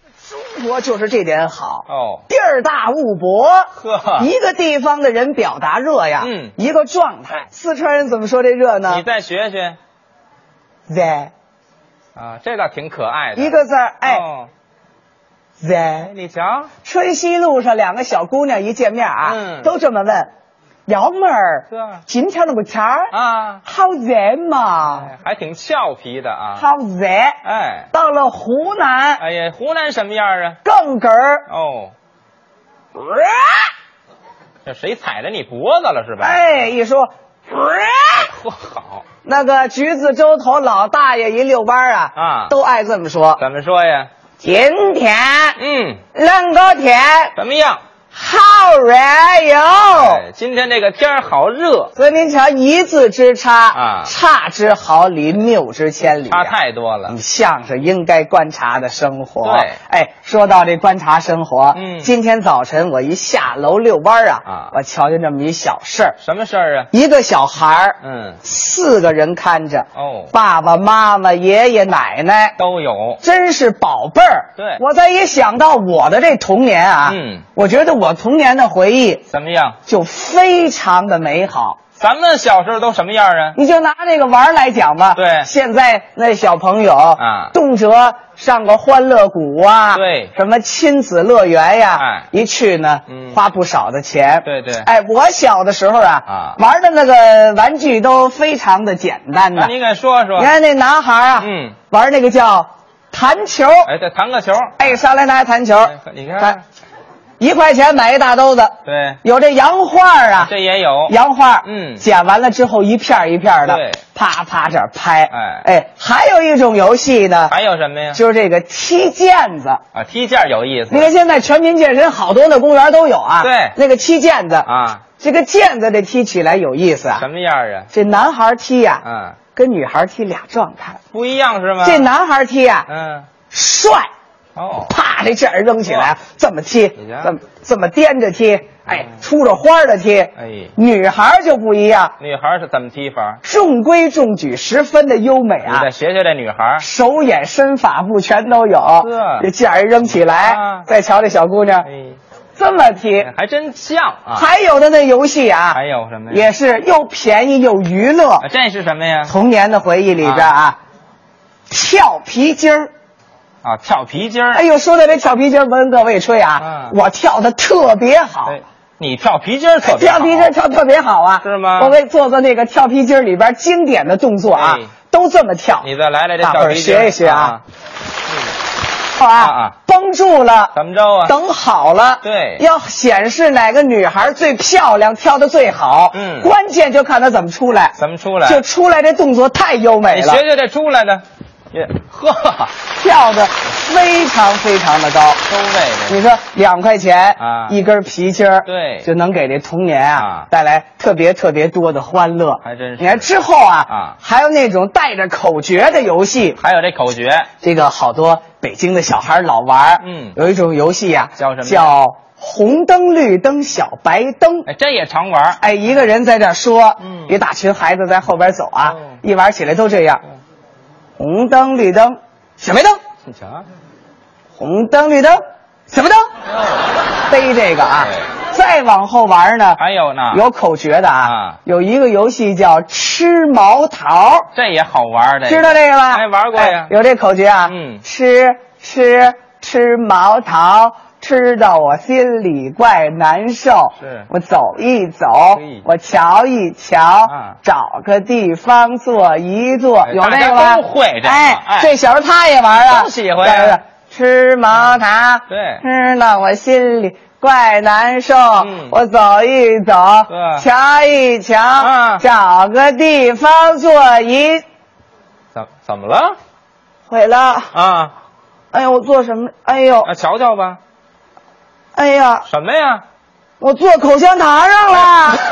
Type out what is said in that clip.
中国就是这点好，哦，地儿大物博，呵一个地方的人表达热呀，嗯一个状态。四川人怎么说这热呢你？再学学在啊，这倒挺可爱的。一个字儿，哎，哦，在哎，你瞧，春熙路上两个小姑娘一见面啊，嗯都这么问，幺妹儿，呵今天的午餐儿啊，好热哎嘛？还挺俏皮的啊。好热。哎，到了湖南、哎呀，湖南什么样啊？更哏儿，哦，这谁踩着你脖子了是吧？，哎，一说。嚯，好，那个橘子洲头老大爷一遛弯儿啊，啊都爱这么说。怎么说呀？今天嗯，能够天怎么样？好热哟，哎，今天这个天儿好热，所以您瞧一字之差啊差之毫厘，谬之千里、差啊。太多了。像是应该观察的生活。对哎，说到这观察生活，嗯今天早晨我一下楼遛弯儿啊，啊我瞧见这么一小事儿，什么事儿啊？一个小孩儿，嗯，四个人看着，哦，爸爸妈妈、爷爷奶奶，都有。真是宝贝儿。对我再一想到我的这童年啊，嗯，我觉得我童年的回忆怎么样？就非常的美好。咱们小时候都什么样啊？你就拿那个玩儿来讲吧，对现在那小朋友啊动辄上个欢乐谷啊，对什么亲子乐园呀、哎一去呢，嗯花不少的钱，对对哎，我小的时候啊，啊玩的那个玩具都非常的简单的，那您啊给说哎说嗯你。看那男孩啊，嗯，玩那个叫弹球， 哎，再弹个球。哎，上来拿弹球，哎你看，一块钱买一大兜子，对，有这洋画啊，这也有。洋画，嗯剪完了之后一片儿一片儿的对，啪啪这儿拍，哎哎，还有一种游戏呢，还有什么呀？就是这个踢毽子。啊，踢毽儿有意思你看现在全民健身，好多的公园都有啊。对那个踢毽子，啊，这个毽子这踢起来有意思啊什。么样儿啊？这男孩踢呀、嗯，跟女孩踢俩状态。不一样是吗？这男孩踢呀、嗯，帅，哦，啪，这毽儿扔起来哇，这么踢，你瞧嗯这么这么颠着踢，哎，出着花儿的踢。哎，女孩儿就不一样，女孩儿是怎么踢法？中规中矩，十分的优美你啊再。学学这女孩儿。手眼身法步全都有这是，毽儿一扔起来啊，再瞧这小姑娘哎，这么踢，还真像啊。还有的那游戏啊还，有什么呀？也是又便宜又娱乐啊。这是什么呀？童年的回忆里边啊，跳皮筋儿，啊，跳皮筋儿。哎呦，说到这跳皮筋儿，我跟各位吹啊啊，我跳的特别好。哎，你跳皮筋儿特别好跳皮筋儿跳特别好啊，是吗我给做做那个跳皮筋儿里边经典的动作啊哎，都这么跳。你再来来这大伙跳儿皮筋儿学一学啊，啊啊绷住了，怎么着啊？等好了，对要显示哪个女孩最漂亮，跳的最好，嗯关键就看她怎么出来，怎么出来？就出来这动作太优美你了学，学这出来的，也呵，跳的非常非常的高。都位你的。说两块钱啊一根皮筋儿，对就能给这童年啊啊带来特别特别多的欢乐，还真是你看之后啊，啊还有那种带着口诀的游戏，还有这口诀，哎这个好多北京的小孩儿老玩儿嗯有一种游戏啊，叫什么呀叫红灯、绿灯、小白灯。哎，这也常玩儿。哎，一个人在这儿说，嗯一大群孩子在后边走啊，哦一玩起来都这样，嗯红灯、绿灯、小白灯，你瞧，红灯、绿灯、小白灯，背这个啊。再往后玩呢，还有呢，有口诀的啊哎啊，有一个游戏叫吃毛桃。这也好玩儿的，知道这个吧？哎玩过呀哎有这口诀啊，嗯吃吃吃毛桃，吃到我心里怪难受。是我走一走嘿，我瞧一瞧，啊找个地方坐一坐，哎有大这家个吧？都会这个哎，哎这小时候他也玩啊，都喜欢呀对对对吃毛桃，对吃到我心里。怪难受，嗯我走一走，对瞧一瞧，啊找个地方坐一怎怎么了毁了！啊？哎呦，我做什么？哎呦，啊，瞧瞧吧，哎呀，什么呀？我坐口香糖上 了！